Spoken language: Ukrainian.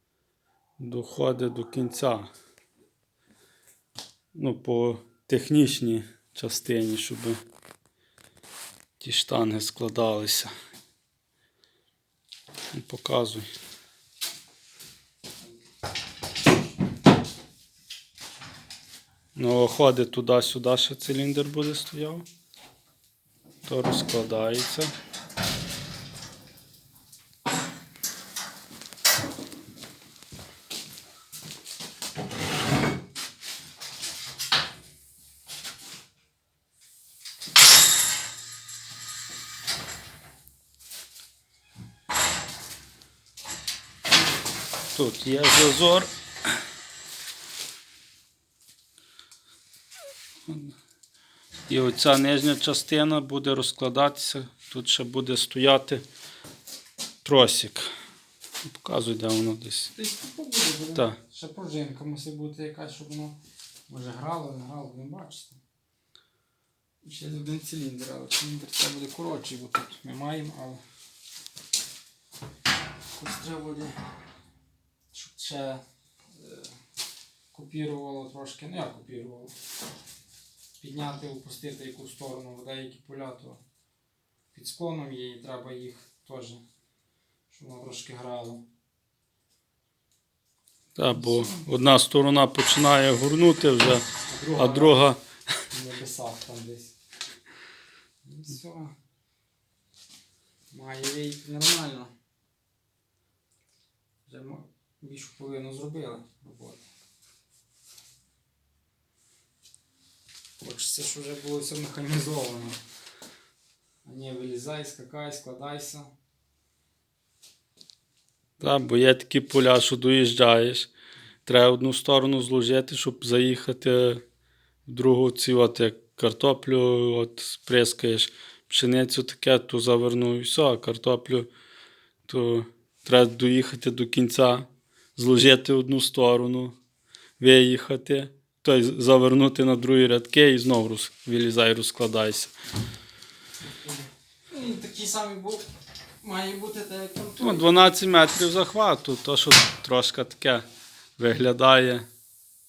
доходить до кінця. Ну, по технічній частині, щоб ті штанги складалися. Ну, Показуй. Ну, ходить туди-сюди, ще циліндр буде стояв. То розкладається. Тут є зазор. І оця нижня частина буде розкладатися. Тут ще буде стояти тросик. Показуй, де воно десь. Десь побуде. Так. Ще пружинка мусить бути якась, щоб воно може грало, не грало, не бачите. Ще один циліндр, але циліндр це буде коротший, бо тут ми маємо, але якось треба буде, ще е, копірувало трошки, ну як копірувало. Підняти, опустити яку сторону, в деякі поля, то під склоном є і треба їх теж, щоб воно трошки грало. Так, бо одна сторона починає горнути вже, А а друга. в небесах там десь. Ну, все. Має вийти нормально. Вже більшу половину зробили роботи. Хочеться, щоб вже було все механізовано. А не вилізай, скакай, складайся. Так, бо є такі поля, що доїжджаєш. Треба одну сторону зложити, щоб заїхати в другу ці, от як картоплю от сприскаєш, пшеницю таке, то завернув і все, а картоплю, то треба доїхати до кінця, зложити одну сторону, виїхати, той завернути на другі рядки і знову роз, вилізай, розкладайся. Ну, такий самий був. Має бути так, Ну, 12 метрів захвату, то що трошки таке виглядає.